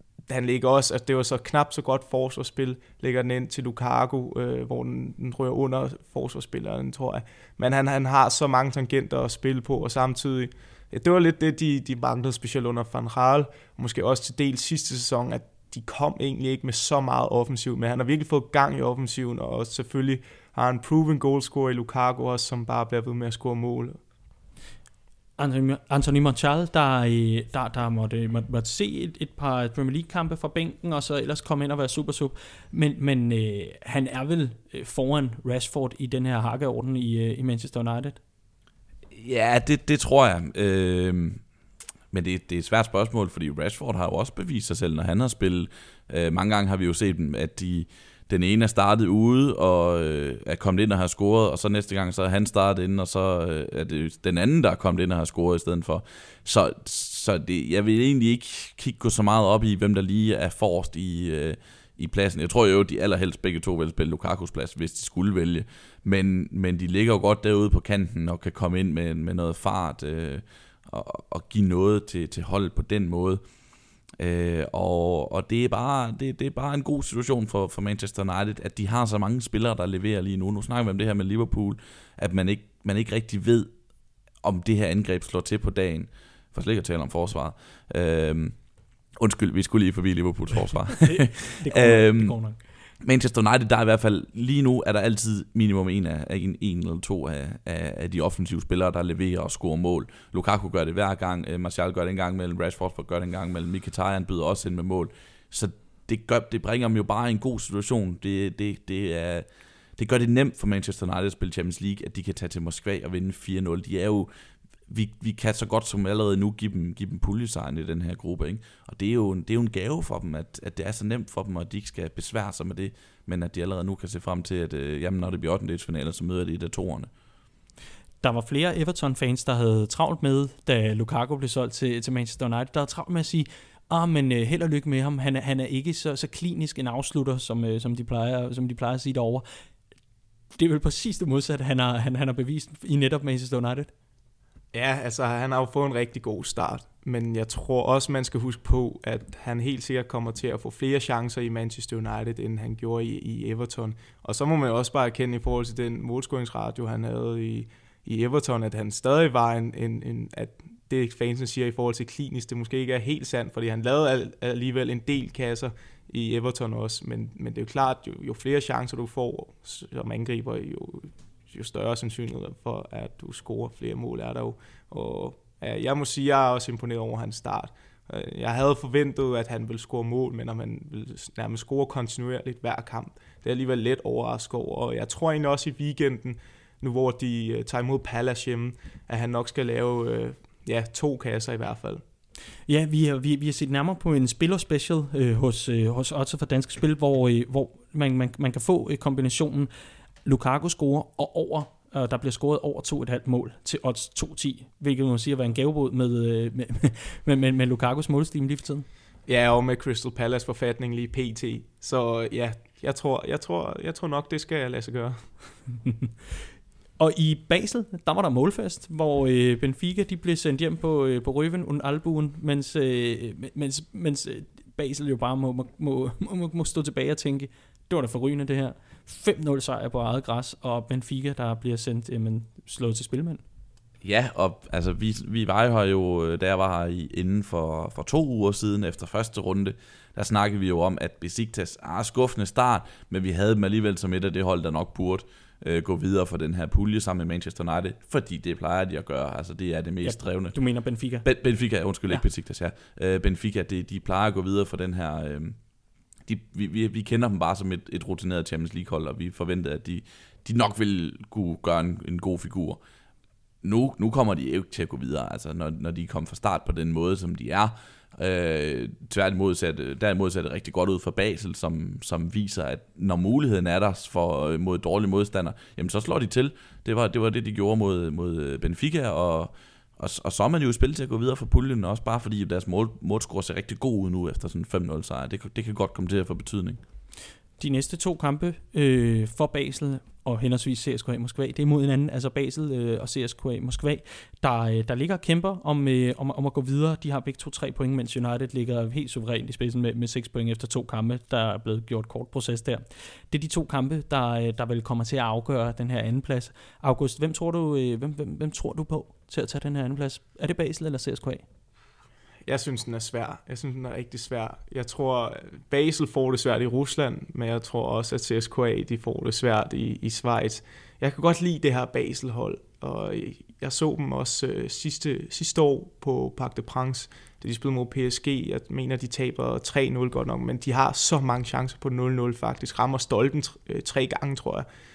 han ligger også, altså det var så knap så godt forsvarsspil, ligger den ind til Lukaku, øh, hvor den, den rører under forsvarsspilleren, tror jeg. Men han, han har så mange tangenter at spille på, og samtidig, ja, det var lidt det, de, de manglede specielt under Van Gaal, måske også til del sidste sæson, at de kom egentlig ikke med så meget offensiv, men han har virkelig fået gang i offensiven, og selvfølgelig har han proven goalscorer i Lukaku også, som bare bliver ved med at score mål. Anthony, Anthony Martial, der, øh, der, der måtte, måtte, måtte se et, et par Premier League-kampe fra bænken, og så ellers komme ind og være super sub. Men, men øh, han er vel øh, foran Rashford i den her hakkeorden i, øh, i Manchester United? Ja, det, det tror jeg. Øh, men det, det er et svært spørgsmål, fordi Rashford har jo også bevist sig selv, når han har spillet. Øh, mange gange har vi jo set dem, at de, den ene er startet ude og øh, er kommet ind og har scoret, og så næste gang så er han startet ind, og så øh, er det den anden, der er kommet ind og har scoret i stedet for. Så, så det, jeg vil egentlig ikke kigge så meget op i, hvem der lige er forrest i, øh, i pladsen. Jeg tror jo, de allerhelst begge to vil spille Lukakus plads, hvis de skulle vælge. Men, men de ligger jo godt derude på kanten og kan komme ind med, med noget fart. Øh, og, og give noget til, til holdet på den måde. Øh, og, og det er bare det, det er bare en god situation for, for Manchester United, at de har så mange spillere, der leverer lige nu. Nu snakker vi om det her med Liverpool, at man ikke, man ikke rigtig ved, om det her angreb slår til på dagen. For slet ikke at tale om forsvaret. Øh, undskyld, vi skulle lige forbi Liverpools forsvar. det, det, går nok, det går nok. Manchester United, der er i hvert fald lige nu, er der altid minimum en, af, en, en eller to af, af, af de offensive spillere, der leverer og scorer mål. Lukaku gør det hver gang, øh, Martial gør det en gang mellem, Rashford gør det en gang mellem, Mkhitaryan byder også ind med mål. Så det, gør, det bringer dem jo bare i en god situation. Det, det, det, er, det gør det nemt for Manchester United at spille Champions League, at de kan tage til Moskva og vinde 4-0. De er jo, vi, vi kan så godt som allerede nu give dem, give dem puljesejren i den her gruppe, ikke? Og det er, jo en, det er jo en gave for dem, at, at det er så nemt for dem, og at de ikke skal besvære sig med det, men at de allerede nu kan se frem til, at øh, jamen, når det bliver 8. finaler, så møder de et af toerne. Der var flere Everton-fans, der havde travlt med, da Lukaku blev solgt til, til Manchester United, der havde travlt med at sige, ah, men øh, held og lykke med ham, han er, han er ikke så, så klinisk en afslutter, som, øh, som, de plejer, som de plejer at sige derovre. Det er vel præcis det modsatte, han har, han, han har bevist i netop Manchester United. Ja, altså han har jo fået en rigtig god start, men jeg tror også, man skal huske på, at han helt sikkert kommer til at få flere chancer i Manchester United, end han gjorde i, i Everton. Og så må man også bare erkende i forhold til den målscoringsradio, han havde i, i Everton, at han stadig var en, en, en at det fansen siger i forhold til klinisk, det måske ikke er helt sandt, fordi han lavede alligevel en del kasser i Everton også, men, men det er jo klart, jo, jo flere chancer du får som angriber, jo, jo større sandsynlighed for, at du scorer flere mål er der jo. Og ja, jeg må sige, jeg er også imponeret over hans start. Øh, jeg havde forventet, at han ville score mål, men at han ville nærmest score kontinuerligt hver kamp, det er alligevel let overrasket over. Og jeg tror egentlig også i weekenden, nu hvor de øh, tager imod Palace hjemme, at han nok skal lave øh, ja, to kasser i hvert fald. Ja, vi har, vi, vi har set nærmere på en spiller-special øh, hos, øh, hos Otto fra Danske Spil, hvor, øh, hvor man, man, man kan få øh, kombinationen Lukaku scorer og over og der bliver scoret over 2,5 mål til odds 2-10, hvilket man siger var en gavebod med, øh, med, med, med, med Lukakus målstime lige for tiden. Ja, og med Crystal Palace forfatning lige pt. Så ja, jeg tror, jeg tror, jeg tror nok, det skal jeg lade sig gøre. Og i Basel, der var der målfest, hvor øh, Benfica de blev sendt hjem på, øh, på Røven und Albuen, mens, øh, mens, mens øh, Basel jo bare må, må, må, må, må stå tilbage og tænke, det var da forrygende det her. 5-0 sejr på eget græs, og Benfica, der bliver sendt jamen, slået til spilmand. Ja, og altså, vi, vi var jo her jo, da jeg var her i, inden for, for to uger siden, efter første runde, der snakkede vi jo om, at Besiktas er skuffende start, men vi havde dem alligevel som et af det hold, der nok burde øh, gå videre for den her pulje sammen med Manchester United, fordi det plejer de at gøre. Altså, det er det mest ja, drevne. Du mener Benfica? Ben, Benfica, undskyld, ja. ikke Besiktas, ja. Øh, Benfica, det, de plejer at gå videre for den her... Øh, de, vi, vi, vi kender dem bare som et, et rutineret Champions League-hold, og vi forventede, at de, de nok vil kunne gøre en, en god figur. Nu, nu kommer de ikke til at gå videre, altså når, når de kommer fra start på den måde, som de er. Øh, tværtimod ser det, derimod ser det rigtig godt ud for Basel, som, som viser, at når muligheden er der for, øh, mod dårlige modstander, jamen så slår de til. Det var det, var det de gjorde mod, mod øh, Benfica, og, og, og så er man jo i spil til at gå videre for puljen, også bare fordi deres mål, målscore ser rigtig god ud nu efter sådan 5-0 sejr. Det, det kan godt komme til at få betydning. De næste to kampe øh, for Basel og henholdsvis CSKA Moskva. Det er mod hinanden, altså Basel øh, og CSKA Moskva, der, øh, der ligger og kæmper om, øh, om, om at gå videre. De har begge to tre point, mens United ligger helt suverænt i spidsen med, med seks point efter to kampe. Der er blevet gjort kort proces der. Det er de to kampe, der, øh, der vil komme til at afgøre den her anden plads. August, hvem tror du, øh, hvem, hvem, hvem tror du på til at tage den her anden plads? Er det Basel eller CSKA? Jeg synes, den er svær. Jeg synes, den er rigtig svær. Jeg tror, Basel får det svært i Rusland, men jeg tror også, at CSKA de får det svært i, i Schweiz. Jeg kan godt lide det her Basel-hold, og jeg så dem også øh, sidste, sidste år på Parc de Prince, da de spillede mod PSG. Jeg mener, de taber 3-0 godt nok, men de har så mange chancer på 0-0 faktisk. Rammer stolpen øh, tre gange, tror jeg.